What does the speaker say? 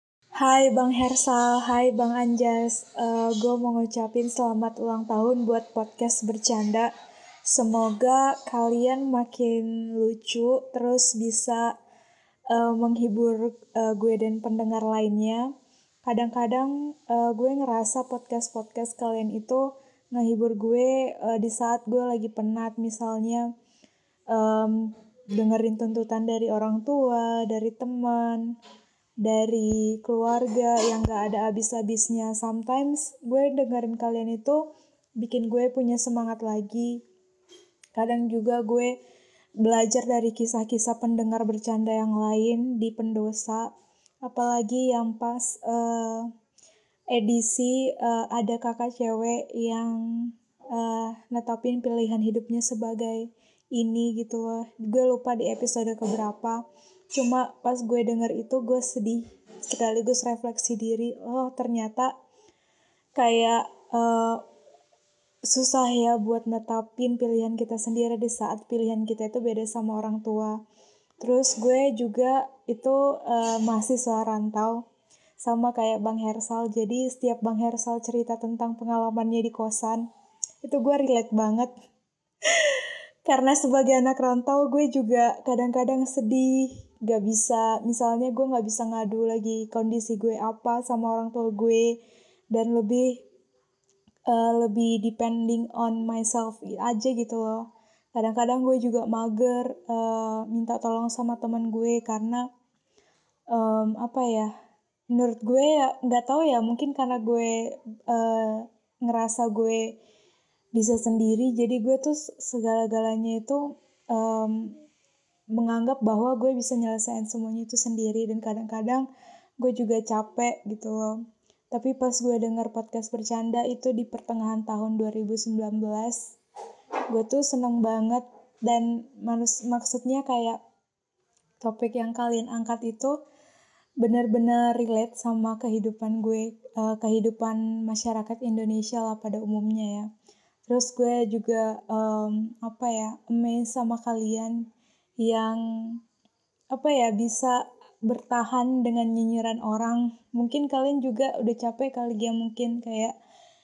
Hai Bang Hersal, hai Bang Anjas. gue mau ngucapin selamat ulang tahun buat podcast bercanda. Semoga kalian makin lucu, terus bisa eh, menghibur eh, gue dan pendengar lainnya. Kadang-kadang eh, gue ngerasa podcast-podcast kalian itu ngehibur gue eh, di saat gue lagi penat, misalnya em, dengerin tuntutan dari orang tua, dari teman, dari keluarga yang gak ada habis-habisnya. Sometimes gue dengerin kalian itu bikin gue punya semangat lagi. Kadang juga gue belajar dari kisah-kisah pendengar bercanda yang lain di pendosa. Apalagi yang pas eh, edisi eh, ada kakak cewek yang eh, netapin pilihan hidupnya sebagai ini gitu loh. Gue lupa di episode keberapa. Cuma pas gue denger itu gue sedih sekaligus refleksi diri oh ternyata kayak eh, susah ya buat netapin pilihan kita sendiri di saat pilihan kita itu beda sama orang tua terus gue juga itu eh, mahasiswa rantau sama kayak Bang Hersal jadi setiap Bang Hersal cerita tentang pengalamannya di kosan itu gue relate banget karena sebagai anak rantau gue juga kadang-kadang sedih gak bisa misalnya gue gak bisa ngadu lagi kondisi gue apa sama orang tua gue dan lebih eh, lebih depending on myself aja gitu loh kadang-kadang gue juga mager eh, minta tolong sama teman gue karena em, apa ya menurut gue ya nggak tahu ya mungkin karena gue eh, ngerasa gue bisa sendiri jadi gue tuh segala-galanya itu em, menganggap bahwa gue bisa nyelesain semuanya itu sendiri dan kadang-kadang gue juga capek gitu loh tapi pas gue denger podcast bercanda itu di pertengahan tahun 2019 gue tuh seneng banget dan manus- maksudnya kayak topik yang kalian angkat itu benar-benar relate sama kehidupan gue eh, kehidupan masyarakat Indonesia lah pada umumnya ya terus gue juga em, apa ya amazed sama kalian yang apa ya bisa bertahan dengan nyinyiran orang mungkin kalian juga udah capek kali ya mungkin kayak